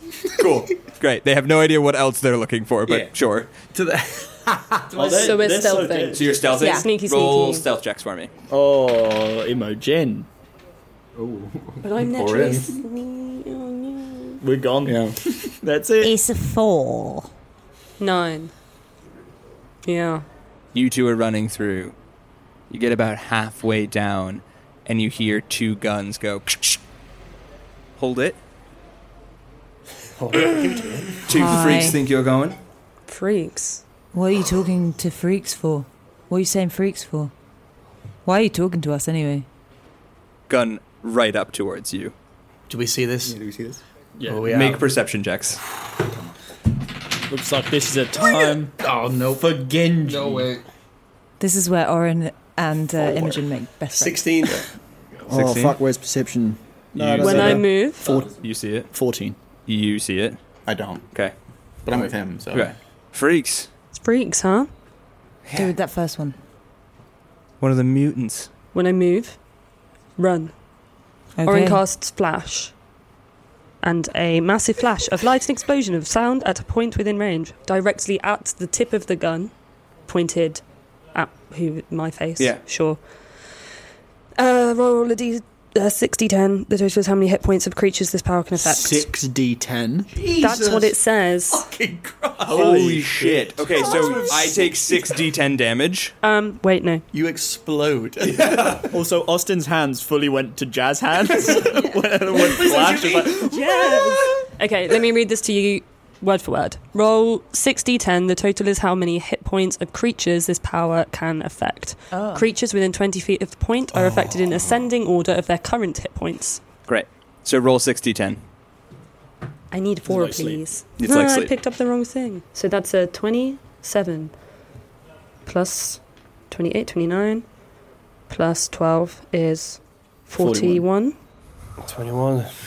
Cool. Great. They have no idea what else they're looking for, but Yeah. sure. To the So we're stealthing. So you're stealthy. Yeah. Sneaky, Roll sneaky. stealth checks for me. oh, Imogen. But I'm Or naturally in. sneaky. We're gone. Yeah. That's it. It's a four. Nine. Yeah. You two are running through. You get about halfway down, and you hear two guns go. Hold it. Two Hi. freaks think you're going. Freaks. What are you talking to freaks for? What are you saying freaks for? Why are you talking to us anyway? Gun right up towards you. Do we see this? Do we see this? Yeah. Or are we Make out? perception checks. Looks like this is a time Oh no! for Genji. No way! This is where Oren and uh, Imogen make best friends. 16. Oh, 16? fuck, where's perception? No, You- I don't When know I that. move, Four- You see it. 14. You see it. I don't, Okay. but I'm with him. So Okay. Freaks. it's freaks, huh? Dude, that first one. One of the mutants. When I move, run. Okay. Orin casts flash. And a massive flash of light and explosion of sound at a point within range, directly at the tip of the gun, pointed at who my face. Yeah. Sure. Uh, roll a d uh, 60 10 that shows how many hit points of creatures this power can affect. 6d10. That's what it says. Holy, shit. Okay, so I take 6d10 damage. Um, wait, no. You explode. Also, Austin's hands fully went to jazz hands. when it went flash, it's like, Yes. okay, let me read this to you word for word. Roll 6d10. The total is how many hit points of creatures this power can affect. Oh. Creatures within 20 feet of the point are affected Oh. in ascending order of their current hit points. Great. So roll 6d10. I need four, like sleep. please. It's no, like I sleep. picked up the wrong thing. So that's a 27 plus 28, 29 plus 12 is 41. 21.